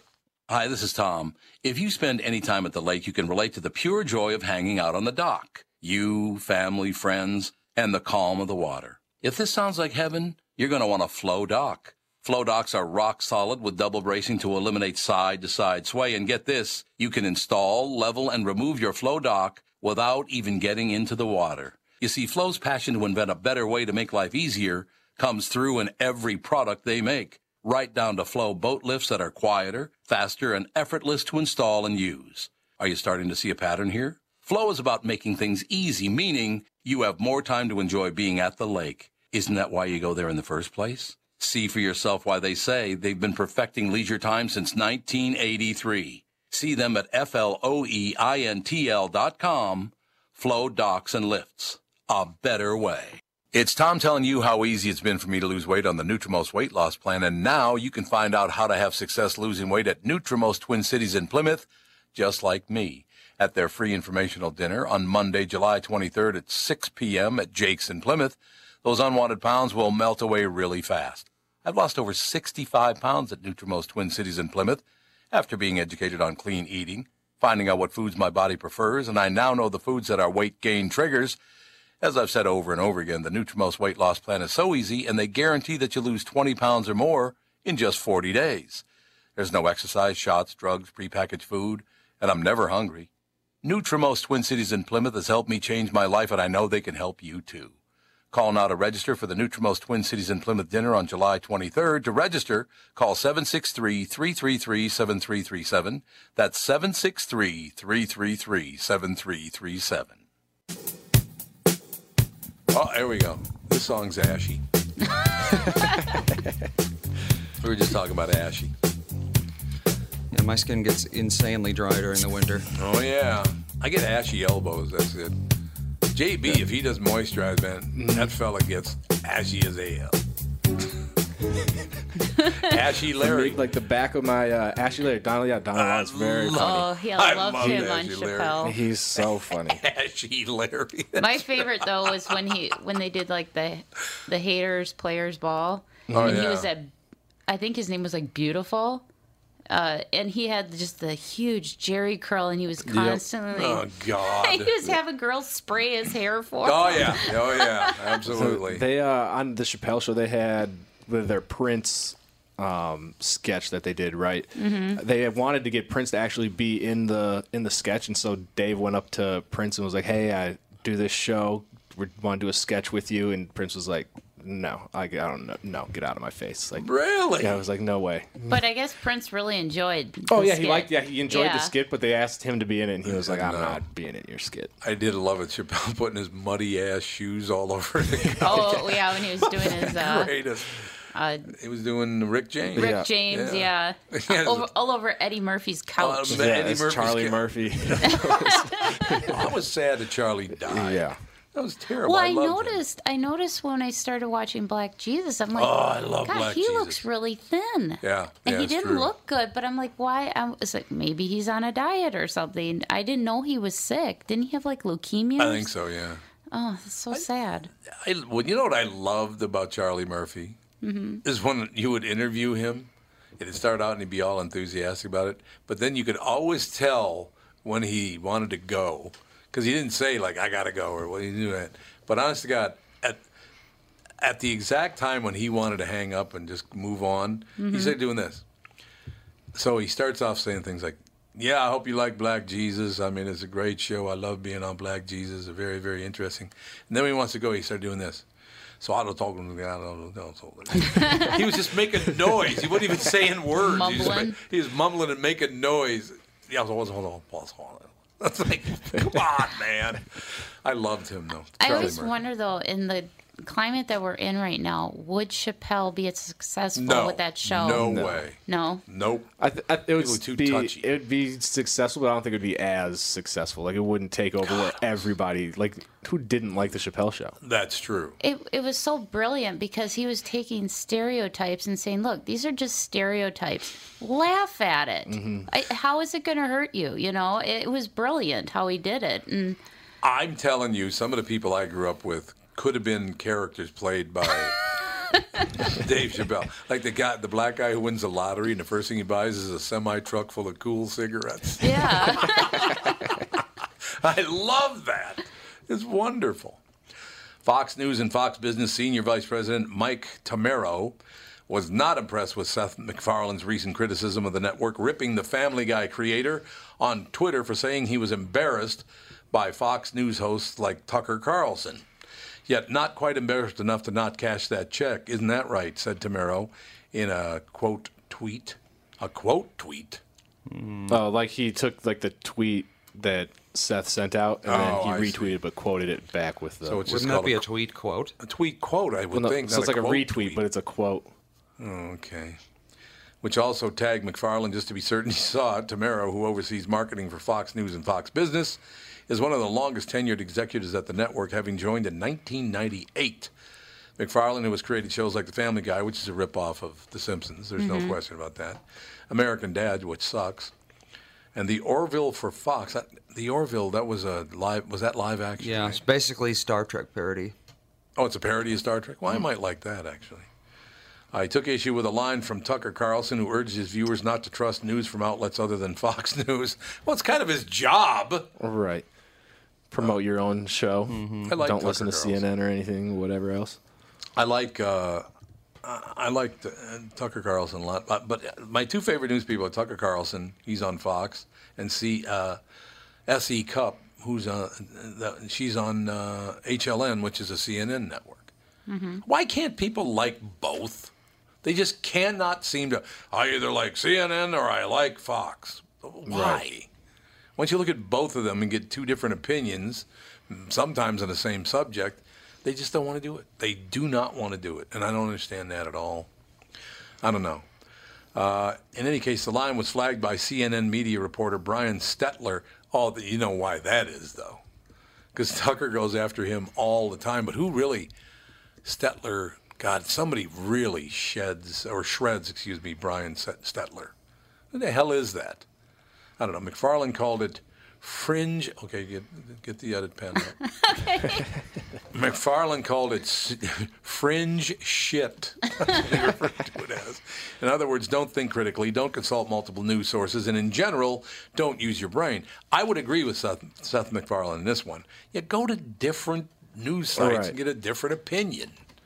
Hi, this is Tom. If you spend any time at the lake, you can relate to the pure joy of hanging out on the dock. You, family, friends, and the calm of the water. If this sounds like heaven, you're going to want a Floe dock. Floe docks are rock solid with double bracing to eliminate side to side sway. And get this, you can install, level, and remove your Floe dock without even getting into the water. You see, Floe's passion to invent a better way to make life easier comes through in every product they make, right down to Floe boat lifts that are quieter, faster, and effortless to install and use. Are you starting to see a pattern here? Floe is about making things easy, meaning you have more time to enjoy being at the lake. Isn't that why you go there in the first place? See for yourself why they say they've been perfecting leisure time since 1983. See them at F-L-O-E-I-N-T-L dot com. Floe Docks and Lifts. A better way. It's Tom telling you how easy it's been for me to lose weight on the Nutrimost weight loss plan, and now you can find out how to have success losing weight at Nutrimost Twin Cities in Plymouth, just like me, at their free informational dinner on Monday, July 23rd at 6 p.m. at Jake's in Plymouth. Those unwanted pounds will melt away really fast. I've lost over 65 pounds at Nutrimost Twin Cities in Plymouth after being educated on clean eating, finding out what foods my body prefers, and I now know the foods that are weight gain triggers. As I've said over and over again, the Nutrimost weight loss plan is so easy, and they guarantee that you lose 20 pounds or more in just 40 days. There's no exercise, shots, drugs, prepackaged food, and I'm never hungry. Nutrimost Twin Cities in Plymouth has helped me change my life, and I know they can help you too. Call now to register for the Nutrimost Twin Cities in Plymouth dinner on July 23rd. To register, call 763-333-7337. That's 763-333-7337. Oh, there we go. This song's ashy. we were just talking about ashy. Yeah, my skin gets insanely dry during the winter. Oh yeah, I get ashy elbows. That's it. JB, if he does moisturize, man, that fella gets ashy as hell. ashy Larry. Like the back of my uh, Ashley Larry Donald. Yeah, Donald Juan's very Oh, funny. yeah, I I loved love him that on you, Larry. Chappelle. He's so funny. Ashy Larry. My favorite though was when he when they did like the the haters players ball, Oh, and he was at I think his name was like beautiful, uh, and he had just the huge Jheri curl, and he was constantly Oh God. he was having girls spray his hair for. Oh him. yeah. Oh yeah. Absolutely. They uh, on the Chappelle show they had with their Prince um, sketch that they did right. They wanted to get Prince to actually be in the in the sketch, and so Dave went up to Prince and was like, "Hey, I do this show. We want to do a sketch with you." And Prince was like, "No, I, I don't know. No, get out of my face." Like, really? yeah, I was like, "No way." But I guess Prince really enjoyed. Oh the yeah, he liked. Yeah, he enjoyed Yeah. the skit, but they asked him to be in it, and he was like, "I'm No. not being in your skit." I did love it. Chappelle putting his muddy ass shoes all over the couch. Oh yeah, when he was doing his uh, Greatest. uh, He was doing Rick James. Rick Yeah. James, Yeah. yeah, Yeah. Over, all over Eddie Murphy's couch. Um, Yeah, Eddie it's Murphy's Charlie kid. Murphy. I was sad that Charlie died. yeah. That was terrible. well, I, I, loved him. noticed. I noticed when I started watching Black Jesus. I'm like, Oh, I love God, Black he Jesus. looks really thin. Yeah, and yeah, he didn't true. look good. But I'm like, why? I was like, maybe he's on a diet or something. I didn't know he was sick. Didn't he have like leukemia? I think so. Yeah. Oh, that's so sad. I, well, you know what I loved about Charlie Murphy Mm-hmm. is when you would interview him. It'd start out and he'd be all enthusiastic about it, but then you could always tell when he wanted to go because he didn't say like "I gotta go" or what he knew that. But honest to God, at at the exact time when he wanted to hang up and just move on, he started doing this. So he starts off saying things like, "Yeah, I hope you like Black Jesus. I mean, it's a great show. I love being on Black Jesus. It's very, very interesting." And then when he wants to go, he started doing this. So I don't talk to him. I don't know. So he was just making noise. He wasn't even saying words. He, was, Mumbling. he was mumbling and making noise. Yeah, I was hold on, pause, hold on. That's like, come on, man. I loved him though. I always wonder though, in the climate that we're in right now, would Chappelle be as successful No, with that show? no, No. way. No. Nope. I th- I, it would People are too be touchy. it would be successful, but I don't think it would be as successful. Like it wouldn't take over where everybody like who didn't like the Chappelle show. That's true. It, it was so brilliant because he was taking stereotypes and saying, look, these are just stereotypes. Laugh at it. Mm-hmm. I, how is it going to hurt you? You know, it was brilliant how he did it. And I'm telling you, some of the people I grew up with could have been characters played by Dave Chappelle. Like the guy, the black guy who wins the lottery, and the first thing he buys is a semi truck full of cool cigarettes. yeah, I love that. It's wonderful. Fox News and Fox Business Senior Vice President Mike Tammero was not impressed with Seth MacFarlane's recent criticism of the network, ripping the Family Guy creator on Twitter for saying he was embarrassed by Fox News hosts like Tucker Carlson. Yet not quite embarrassed enough to not cash that check. Isn't that right? said Tammero in a quote tweet. A quote tweet. Hmm. Oh, like he took like the tweet that Seth sent out and Oh, then I he see. retweeted but quoted it back with the. So it's Wouldn't that be a, a tweet quote? a tweet quote, I would well, no, think. so not it's like a retweet, tweet. but it's a quote. Okay. Which also tagged MacFarlane just to be certain he saw it. Tammero, who oversees marketing for Fox News and Fox Business, is one of the longest tenured executives at the network, having joined in 1998. MacFarlane, who has created shows like The Family Guy, which is a ripoff of The Simpsons, there's no mm-hmm. question about that, American Dad, which sucks, and The Orville for Fox. That, the Orville, that was a live, was that live action? Yeah, it's basically Star Trek parody. Oh, it's a parody of Star Trek? Well, I mm-hmm. might like that, actually. I took issue with a line from Tucker Carlson, who urged his viewers not to trust news from outlets other than Fox News. Well, it's kind of his job. Right. Promote your own show. I like Don't Tucker listen to Carlson. CNN or anything, whatever else. I like uh, I I like uh, Tucker Carlson a lot, but, but my two favorite news people are Tucker Carlson, he's on Fox, and see uh, S.E. Cupp, who's on, the, she's on uh, HLN, which is a CNN network. Why can't people like both? They just cannot seem to. I either like CNN or I like Fox. Why? Once you look at both of them and get two different opinions, sometimes on the same subject, they just don't want to do it. They do not want to do it, and I don't understand that at all. I don't know. Uh, in any case, the line was flagged by CNN media reporter Brian Stetler. Oh, you know why that is, though, because Tucker goes after him all the time. But who really, Stetler? God, somebody really sheds or shreds, excuse me, Brian Stetler. Who the hell is that? I don't know. MacFarlane called it fringe. Okay, get get the edit pen. Up. MacFarlane called it fringe shit. That's what he referred to it as. In other words, don't think critically, don't consult multiple news sources, and in general, don't use your brain. I would agree with Seth, Seth MacFarlane in this one. You go to different news sites Right. and get a different opinion.